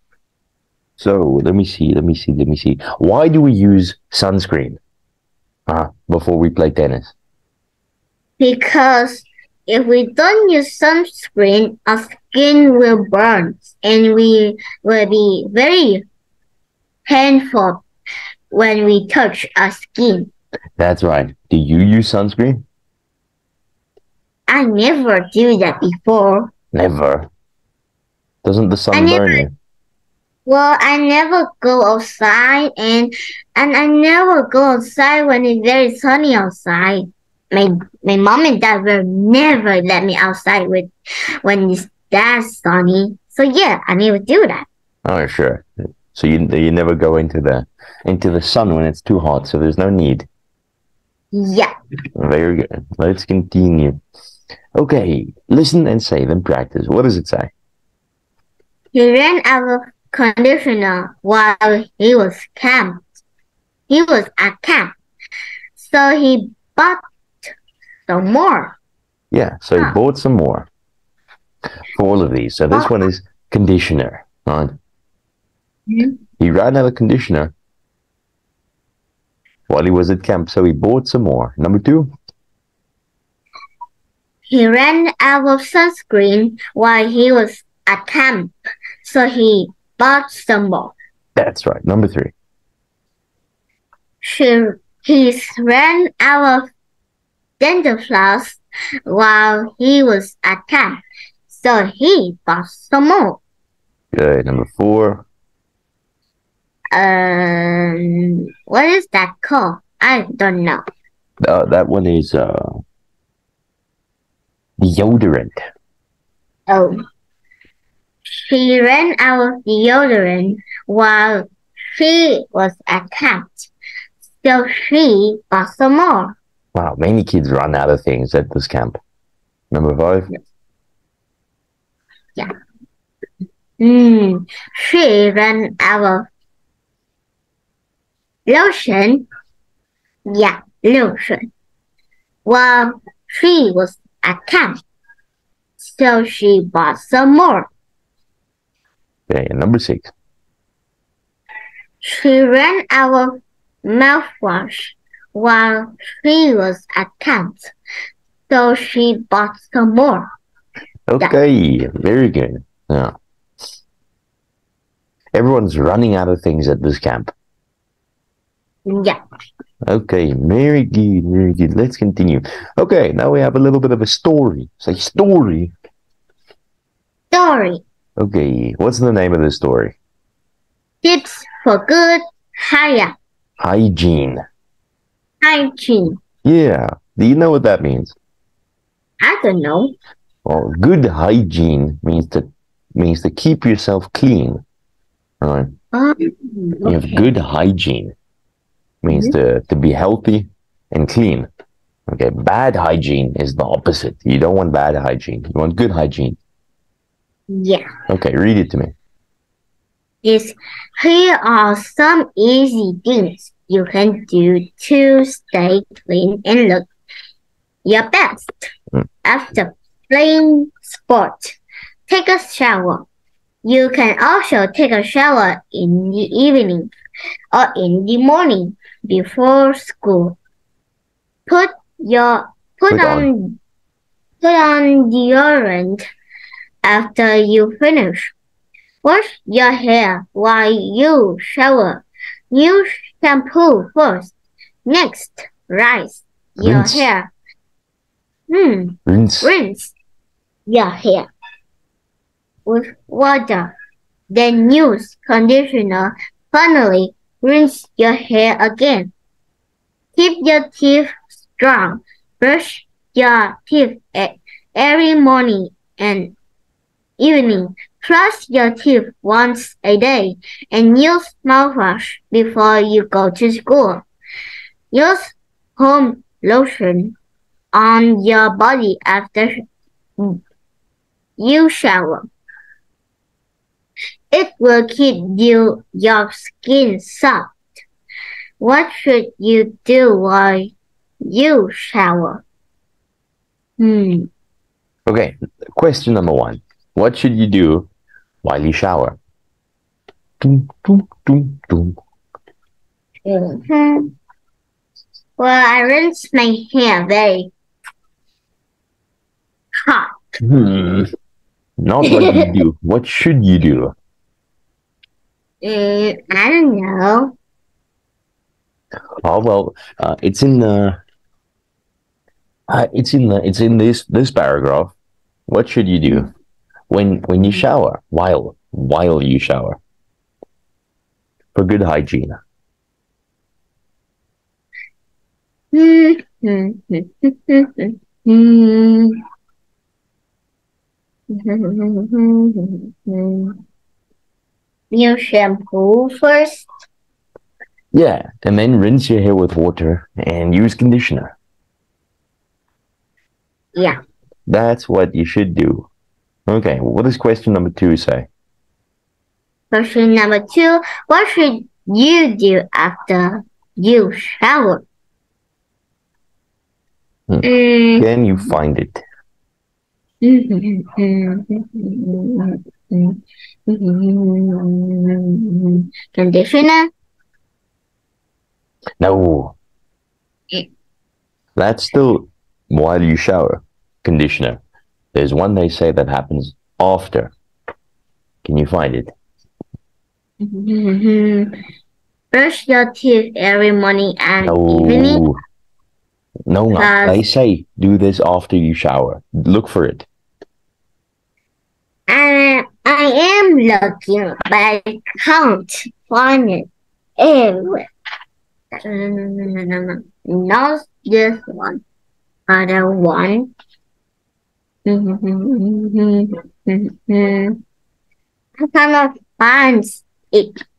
So let me see. Let me see. Let me see. Why do we use sunscreen? Uh, before we play tennis. Because if we don't use sunscreen, our skin will burn and we will be very painful when we touch our skin. That's right. Do you use sunscreen? I never do that before. Never. Doesn't the I sun never- burn you? Well, I never go outside and and I never go outside when it's very sunny outside. My my mom and dad will never let me outside with when it's that sunny. So yeah, I never do that. Oh, sure. So you you never go into the into the sun when it's too hot, so there's no need. Yeah. Very good. Let's continue. Okay, listen and say then practice. What does it say? He ran out of conditioner while he was camped. He was at camp. So he bought some more. Yeah, so he bought some more for all of these. So this one is conditioner, right? Mhm. He ran out of conditioner while he was at camp, so he bought some more. Number two, He ran out of sunscreen while he was at camp. So he bought some more. that's right. Number three, She, he ran out of dental floss while he was at camp. So he bought some more. good. Number four, Um, what is that called? I don't know. uh, that one is uh, deodorant. Oh. She ran out of deodorant while she was at camp. So she bought some more. Wow, many kids run out of things at this camp. Number five, Yeah. Hmm. She ran out of lotion. Yeah, lotion. While she was at camp. So she bought some more. Okay, and number six, She ran out of mouthwash while she was at camp. So she bought some more. Okay, very good. Yeah. Everyone's running out of things at this camp. Yeah. Okay, very good, very good. Let's continue. Okay, now we have a little bit of a story. Say story. Story. Okay, what's the name of the story? Tips for good higher Hygiene. hygiene. Yeah. Do you know what that means? I don't know. Well, good hygiene means to means to keep yourself clean. Right? Um, You have good hygiene. Means to, to be healthy and clean. Okay, bad hygiene is the opposite. You don't want bad hygiene. You want good hygiene. Yeah. Okay, read it to me. Is here are some easy things you can do to stay clean and look your best. Mm. After playing sport, take a shower. You can also take a shower in the evening or in the morning before school. Put your put, Put on. on put on deodorant after you finish. Wash your hair while you shower. Use shampoo first. Next, rinse your Rinse. hair. Hmm, Rinse. rinse your hair with water. Then use conditioner. Finally, rinse your hair again. Keep your teeth strong. Brush your teeth every morning and evening. Brush your teeth once a day and use mouthwash before you go to school. Use home lotion on your body after you shower. It will keep you your skin soft. What should you do while you shower? Hmm. Okay, question number one. What should you do while you shower? Dum, dum, dum, dum. Mhm. Well, I rinse my hair very hot. Hmm. Not what you do. What should you do? Mm, I don't know. Oh well, uh, it's in the. Uh, it's in the. It's in this this paragraph. What should you do when when you shower? While while you shower. for good hygiene? You shampoo first. Yeah, and then rinse your hair with water and use conditioner. Yeah. That's what you should do. Okay, what does question number two say? Question number two. What should you do after you shower? Hmm. Mm. Can you find it? Conditioner? No. Mm. That's still while you shower. Conditioner. There's one they say that happens after. Can you find it? Brush your teeth every morning and evening. No. No, no. Uh, They say do this after you shower. Look for it. And I am looking, but I can't find it anywhere. No, no, no, no, no, no. Not this one. Other one. I cannot find it.